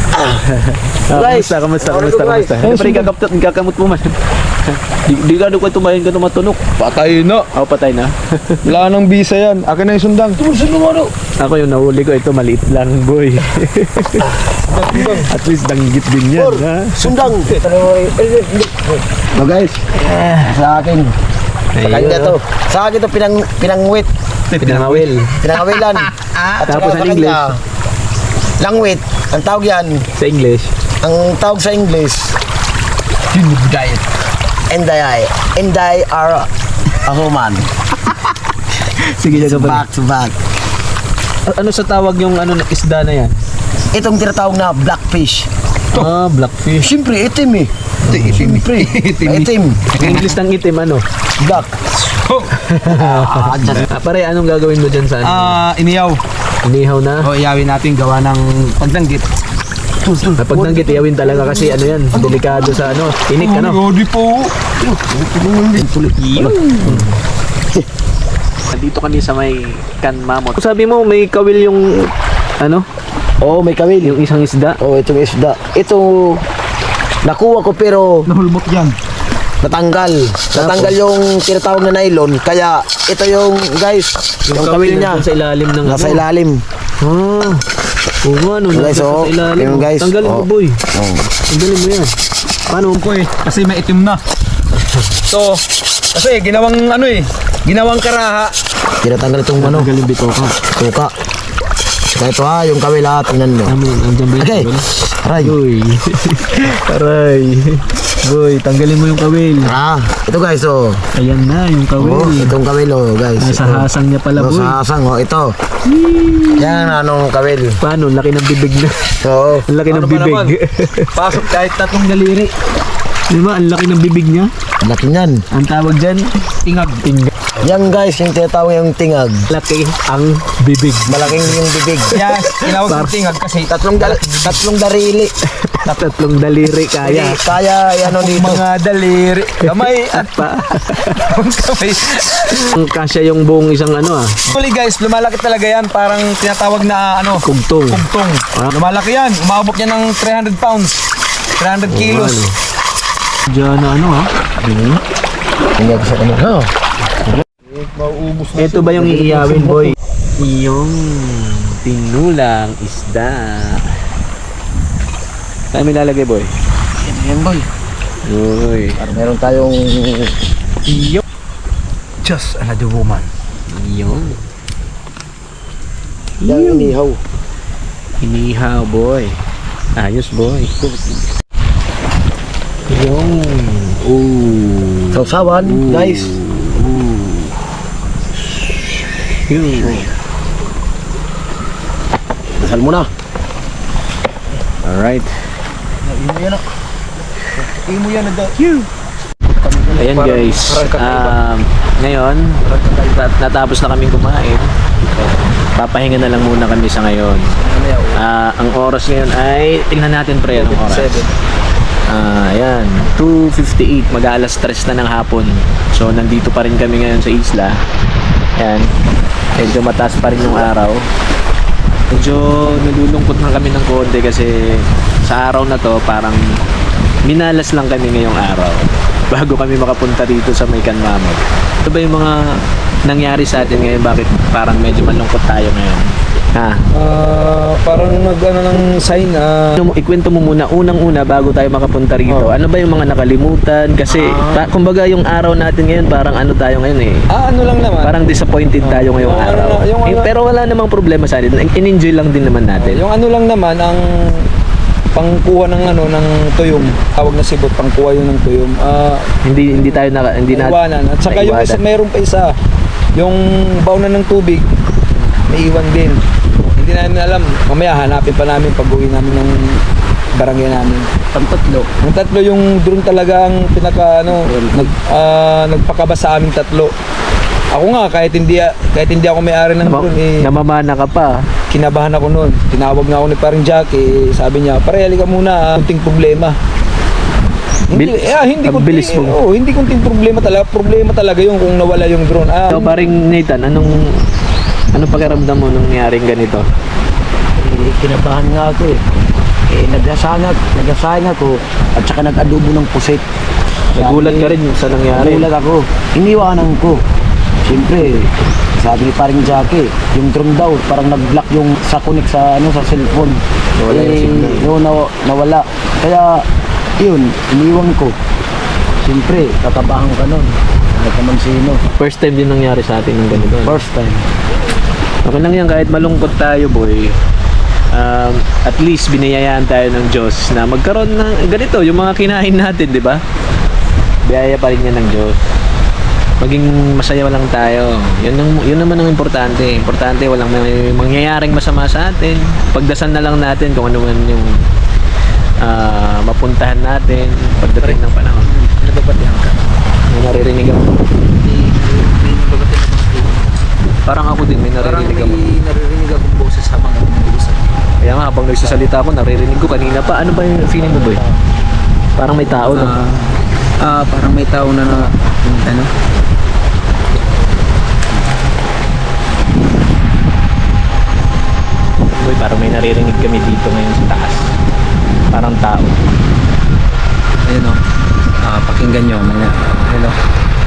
guys, kamusta, kamusta, kamusta, kamusta? Pa rin kakaptot, kakamot mo man? di, di ka ko tumayin ka tumatunok. Patay na! Ako patay na. Wala nang bisa yan. Akin na yung sundang. Sundang ano? Ako yung nahuli ko, ito maliit lang boy. At least danggit din yan. Ha? Sundang! No guys, sa akin. Sa kanya to. Sa akin to pinang, pinangwit. Pinangawil. Pinangawilan. At Tapos saka sa English? kanya, Langwit. Ang tawag yan. Sa English. Ang tawag sa English. Diet. Enday. Enday are a human. Sige, It's back to back. Ano sa tawag yung ano isda na yan? Itong tinatawag na blackfish. Ah, blackfish. Siyempre, itim eh. Siyempre, itim. Ang English ng itim, ano? Black. Ah, pare, anong gagawin mo dyan sa ano? Ah, iniyaw. Inihaw na? O, iyawin natin gawa ng pagdanggit. Kapag nanggit, iyawin talaga kasi ano yan, delikado sa ano, tinik, ano? di po. Dito kami sa may kanmamot. Sabi mo, may kawil yung, ano, Oo, may kawil. yung isang isda. Oo, itong isda. Ito, nakuha ko pero Nahulmot yan. natanggal. Natanggal yung tinatawag na nylon. Kaya, ito yung, guys, yung, kawil niya. nandun sa ilalim ng Nasa ano. ilalim. Ah, oo nga, no, Guys, nasa oh, sa ilalim. yun, guys, Tanggalin mo, oh. boy. Oo. Tanggalin mo yan. Paano? ko eh, kasi may itim na. So, kasi ginawang ano eh, ginawang karaha. Tinatanggal itong ano, Tanggalin bito ka. suka. Ito ha, yung kawil ha, tingnan mo. Yun, andyan ba yung Okay. Aray. Boy. Aray. Boy, tanggalin mo yung kawil. Ah, ito guys, oh. Ayan na, yung Oh, kawil. itong kawil, oh, guys. Nasa Ito. hasang niya pala, boy. Nasa hasang, oh, ito. Yan, anong kawil. Paano? Laki ng bibig na. Oo. Ang laki ng Ano ba bibig. Pasok kahit tatlong daliri. Di ba? Ang laki ng bibig niya. Laki niyan. Ang tawag dyan, tingag. Tingag. Yan guys, yung tinatawag yung tingag. Laki ang bibig. Malaking yung bibig. Yes, tinawag ng tingag kasi Tatlong dal tatlong darili. Tatlong daliri kaya. Hindi, kaya ano dito. mga daliri. Kamay at Pa. kamay. Kasya yung buong isang ano ah. Actually guys, lumalaki talaga yan. Parang tinatawag na ano, Kugtong. kugtong. Ah. Lumalaki yan. Umabot niya ng 300 pounds. 300 kilos. ano. Diyan na ano ah. Hindi ako sa kanila. Oh. Ito ba yung iiyawin boy? Yung tinulang isda. Saan mo ilalagay boy? Yan boy. Uy. Para meron tayong Just another woman. Yung yung inihaw. inihaw boy. Ayos boy. Yung Ooh. Sausawan, guys. Yung. Dasal mo na. Alright. Imo yan na Ayan guys, um, ngayon, nat- natapos na kaming kumain. Papahinga na lang muna kami sa ngayon. Ah, ang oras ngayon ay, tingnan natin pre, anong oras? Ah, ayan, 2.58, mag-aalas 3 na ng hapon. So, nandito pa rin kami ngayon sa isla. Ayan, medyo mataas pa rin yung araw. Medyo nalulungkot na kami ng konti kasi sa araw na to parang minalas lang kami ngayong araw bago kami makapunta dito sa may Kanmamot. Ano ba yung mga nangyari sa atin ngayon? Bakit parang medyo malungkot tayo ngayon? Ah, parang nag ano ng sign ah Ano mo- ikwento mo muna unang-una bago tayo makapunta rito. Ano ba yung mga nakalimutan? Kasi pa- kumbaga yung araw natin ngayon parang ano tayo ngayon eh. Ah, ano lang naman. Parang disappointed tayo ngayong ano araw. na- yung Eh, ano- pero wala namang problema sa atin. In-enjoy lang din naman natin. yung ano lang naman ang pangkuha ng ano ng tuyong. Tawag na sibot pangkuha yun ng tuyong. Ah, Hindi hindi tayo naka, hindi natin iwanan. At saka yung isa, mayroon pa isa. Yung baunan ng tubig, may iwan din. Hindi namin alam. Mamaya hanapin pa namin pag uwi namin ng barangay namin. Pang tatlo. Yung tatlo yung drone talaga ang pinaka ano, nag, ah, nagpakaba sa aming tatlo. Ako nga kahit hindi kahit hindi ako may-ari ng drone eh, namamana ka pa. kinabahan ako noon. Tinawag na ako ni parang Jackie, eh, sabi niya, "Pare, halika muna, ah, kunting problema." Hindi, Bil- eh, ah, hindi ang kunting, bilis mo. oh, hindi kunting problema talaga. Problema talaga yung kung nawala yung drone. Ah, So, paring Nathan, anong anong pakiramdam mo nung nangyaring ganito? Eh, kinabahan nga ako eh. Eh, nagdasangag, nagdasangag ako at saka nag-adobo ng pusit. Nagulat ka rin sa nangyari. Nagulat ako. Iniwanan ko. Siyempre, sabi ni paring Jackie, yung drone daw, parang nag-block yung sa connect sa, ano, sa cellphone. Nawala yung eh, signal. yun, naw- nawala. Kaya, yun, iniwan ko. Siyempre, kakabahan ka nun. Kahit naman sino. First time din nangyari sa atin ng ganito. First time. Okay lang yan, kahit malungkot tayo, boy. Um, at least biniyayaan tayo ng Diyos na magkaroon ng ganito, yung mga kinain natin, di ba? Biyaya pa rin yan ng Diyos. Maging masaya lang tayo. Yun, ang, yun naman ang importante. Importante, walang may mangyayaring masama sa atin. Pagdasal na lang natin kung ano man yung ah, mapuntahan natin pagdating ng panahon. Nababatihan ka. May naririnig ako. Ako ng tubo. Parang ako din, may Parang naririnig may ako. naririnig akong boses habang nag-uusap. Kaya nga, habang nagsasalita ako, naririnig ko kanina pa. Ano ba yung feeling mo, boy? Parang may tao, no? Ah, ah, parang may tao na na, ano, boy, parang may naririnig kami dito ngayon sa taas. Parang tao. ayun o, ah, pakinggan nyo, mga, hello.